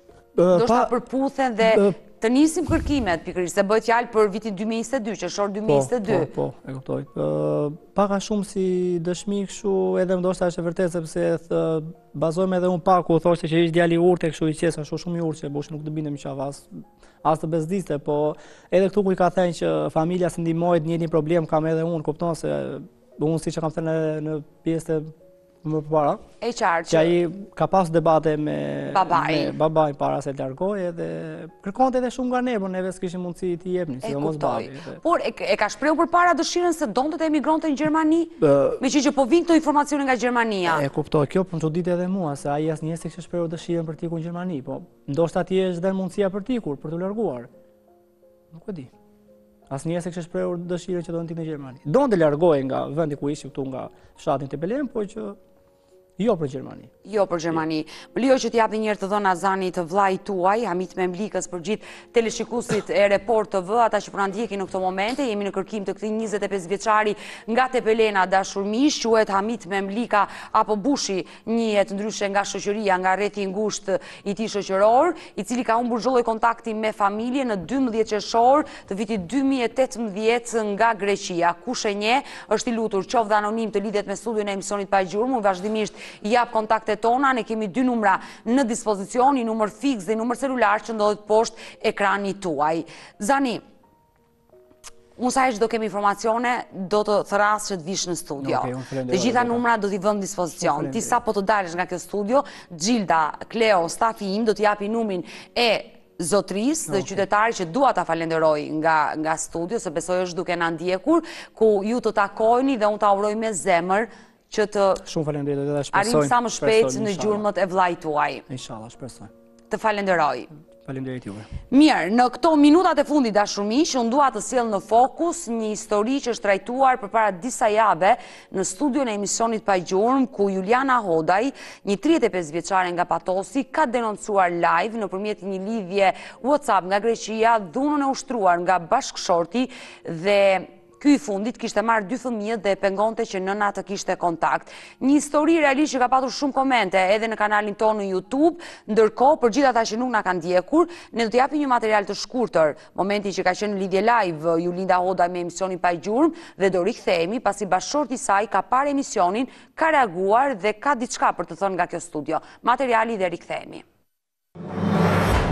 ndoshta përputhen dhe të nisim kërkimet, pikërisht, se bëhet fjalë për vitin 2022, qershor 2022. Po, po, po, e kuptoj. Pak a shumë si dëshmi kështu edhe ndoshta është e vërtetë, sepse thë, bazohem edhe unë pak ku, thoshte që ishte djalë i urtë kështu i qetë, shumë shumë i urtë, që Bushi nuk të bindem që avas, as të bezdiste, po edhe këtu ku i ka thënë që familja s'e ndihmoi një një problem, kam edhe unë, kupton se unë siç kam thënë në pjesë të më përpara. E qartë. Që ai ka pas debate me babain. Me babain para se të largohej dhe kërkonte edhe shumë nga ne, por neve s'kishim mundësi t'i jepnim, sidomos babai. Por e, e ka shprehur përpara dëshirën se donte të emigronte në Gjermani, meqë që po vijnë këto informacione nga Gjermania. E kuptoj, kjo po më çudit edhe mua se ai asnjëherë s'e kishte shprehur dëshirën për të ikur në Gjermani, po ndoshta atij i është dhënë mundësia për të ikur, për t'u larguar. Nuk e di. Asnjëherë s'e kishte shprehur dëshirën që donte të ikë në Gjermani. Donte të largohej nga vendi ku ishim këtu nga fshati në Tepelenë, por që Jo për Gjermani. Jo për Gjermani. Më lejo që të jap njëherë të dhënat Zani të vëllait tuaj, Hamit Memlikës për gjithë teleshikuesit e Report TV, ata që po na ndjekin në këto momente, jemi në kërkim të këtij 25 vjeçari nga Tepelena, të dashur miq, quhet Hamit Memlika apo Bushi njihet ndryshe nga shoqëria, nga rrethi i ngushtë i tij shoqëror, i cili ka humbur çdo lloj kontakti me familjen në 12 qershor të vitit 2018 nga Greqia. Kush e njeh, është i lutur, qoftë dhe anonim të lidhet me studion e emisionit Pa Gjurmë, unë vazhdimisht i jap kontaktet tona, ne kemi dy numra në dispozicion, një numër fiks dhe një numër celular që ndodhet poshtë ekranit tuaj. Zani, Unë sa herë që do kem informacione, do të thërras që të vish në studio. Të gjitha numra do t'i vë në dispozicion. Ti sapo të dalësh nga kjo studio, Xhilda, Kleo, stafi im, do t'i japin numrin e zotërisë dhe qytetarit që dua ta falenderoj nga studio, se besoj është duke na ndjekur, ku ju të takoheni dhe unë ta uroj me zemër, që të arrijmë sa më shpejt në gjurmët e vëllait tuaj. Inshallah, shpresoj. Të falenderoj. Faleminderit juve. Mirë, në këto minutat e fundit të dashur miq unë dua të sjell në fokus një histori që është trajtuar përpara disa jave në studion e emisionit Pa Gjurmë ku Juliana Hodaj, një 35 vjeçare nga Patosi, ka denoncuar live nëpërmjet një lidhjeje WhatsApp nga Greqia, dhunën e ushtruar nga bashkëshorti dhe Ky i fundit kishte marrë dy fëmijët dhe e pengonte që nëna të kishte kontakt. Një histori realisht që ka patur shumë komente edhe në kanalin tonë në YouTube, ndërkohë për gjithë ata që nuk na kanë ndjekur, ne do të japim një material të shkurtër, momentin që ka qenë në lidhje live Julinda Hodaj me emisionin Pa Gjurmë dhe do rikthehemi pasi bashkëshorti i saj ka parë emisionin, ka reaguar dhe ka diçka për të thënë nga kjo studio. Materiali dhe rikthehemi.